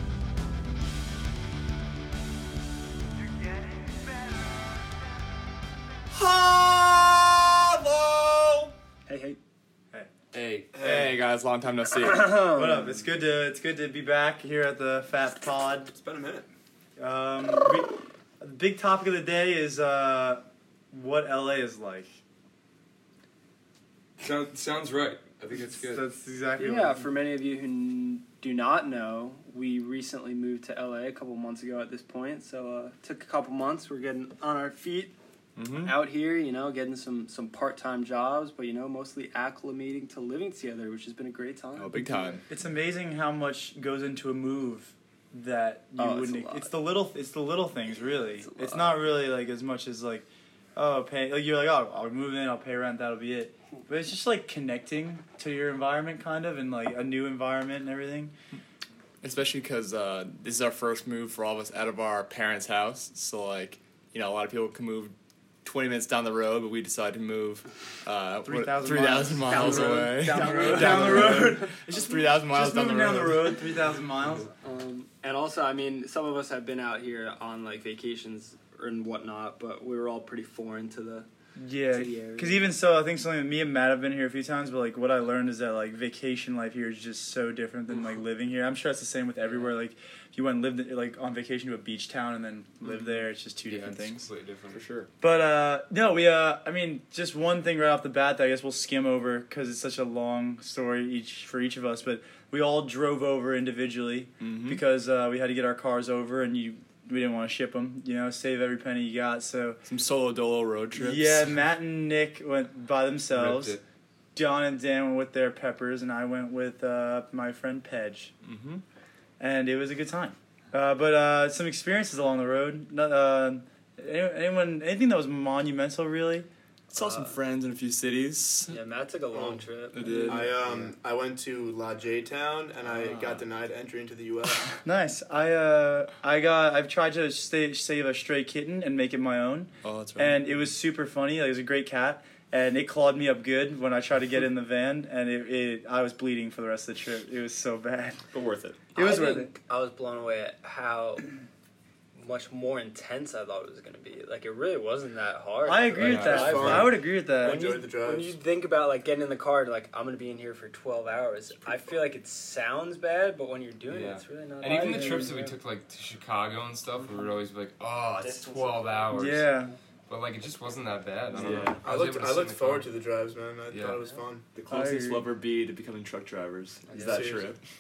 Hello. Hey, hey. Hey. Hey. Hey, guys. Long time no see. Oh, What up? It's good to it's good to be back here at the Fat Pod. It's been a minute. Um, we, the big topic of the day is uh, what LA is like. Sounds sounds right. I think it's good. That's exactly yeah, what for many of you who n- do not know, we recently moved to LA a couple months ago at this point. So, uh, took a couple months. We're getting on our feet Mhm. out here, you know, getting some, some part time jobs, but, you know, mostly acclimating to living together, which has been a great time. Oh, big time. It's amazing how much goes into a move that you Oh, it's wouldn't. a lot. It's the little. It's the little things really. It's, It's a lot. not really like as much as like, oh, pay. Like, you're like, oh, I'll move in. I'll pay rent. That'll be it. But it's just like connecting to your environment, kind of, and like a new environment and everything. Especially because uh, this is our first move for all of us out of our parents' house. So, like, you know, a lot of people can move 20 minutes down the road, but we decided to move uh, what- 3,000 3,000 miles. miles Down the road. away. Down the road. Down the road. it's just 3,000 miles just moving down the road, three thousand miles. Um, and also, I mean, some of us have been out here on like vacations and whatnot, but we were all pretty foreign to the. Yeah, to the area. because even so, I think something me and Matt have been here a few times, but like what I learned is that like vacation life here is just so different than Mm-hmm. like living here. I'm sure it's the same with everywhere. Like if you went and lived like on vacation to a beach town and then Mm-hmm. live there, it's just two Yeah, different it's things. completely different. For sure. But uh, no, we uh, I mean, just one thing right off the bat that I guess we'll skim over because it's such a long story each for each of us. But we all drove over individually Mm-hmm. Mhm. because uh, we had to get our cars over, and you we didn't want to ship them. You know, save every penny you got. So Some solo dolo road trips. yeah, Matt and Nick went by themselves. Ripped it. John and Dan went with their peppers, and I went with uh, my friend Pedge, Mm-hmm. and it was a good time. Uh, but uh, some experiences along the road. Not, uh, any- anyone, anything that was monumental, really. Saw Uh, some friends in a few cities. Yeah, Matt took a long trip. uh, I did. I um I went to La J Town and I Ah. got denied entry into the U.S. Nice. I uh, I got. I've tried to stay, save a stray kitten and make it my own, oh, that's right. and it was super funny. Like, it was a great cat, and it clawed me up good when I tried to get in the van, and it, it I was bleeding for the rest of the trip. It was so bad. but worth it. It was I worth think I was blown away at how much more intense I thought it was going to be. Like it really wasn't that hard. I agree Like, with that. I- fun. I would agree with that. When you, Enjoyed the drives. when you think about like getting in the car, like I'm gonna be in here for 12 hours. I feel like it sounds bad, but when you're doing it, Yeah. it's really not. And even the bad. trips that we took like to Chicago and stuff, we would always be like, "Oh, it's Distance. 12 hours." Yeah. But like it just wasn't that bad. I don't Yeah. know. I was looked able I sit in looked the car. forward to the drives, man. I Yeah. thought it was fun. The closest we'll ever be to becoming truck drivers is that Seriously. trip.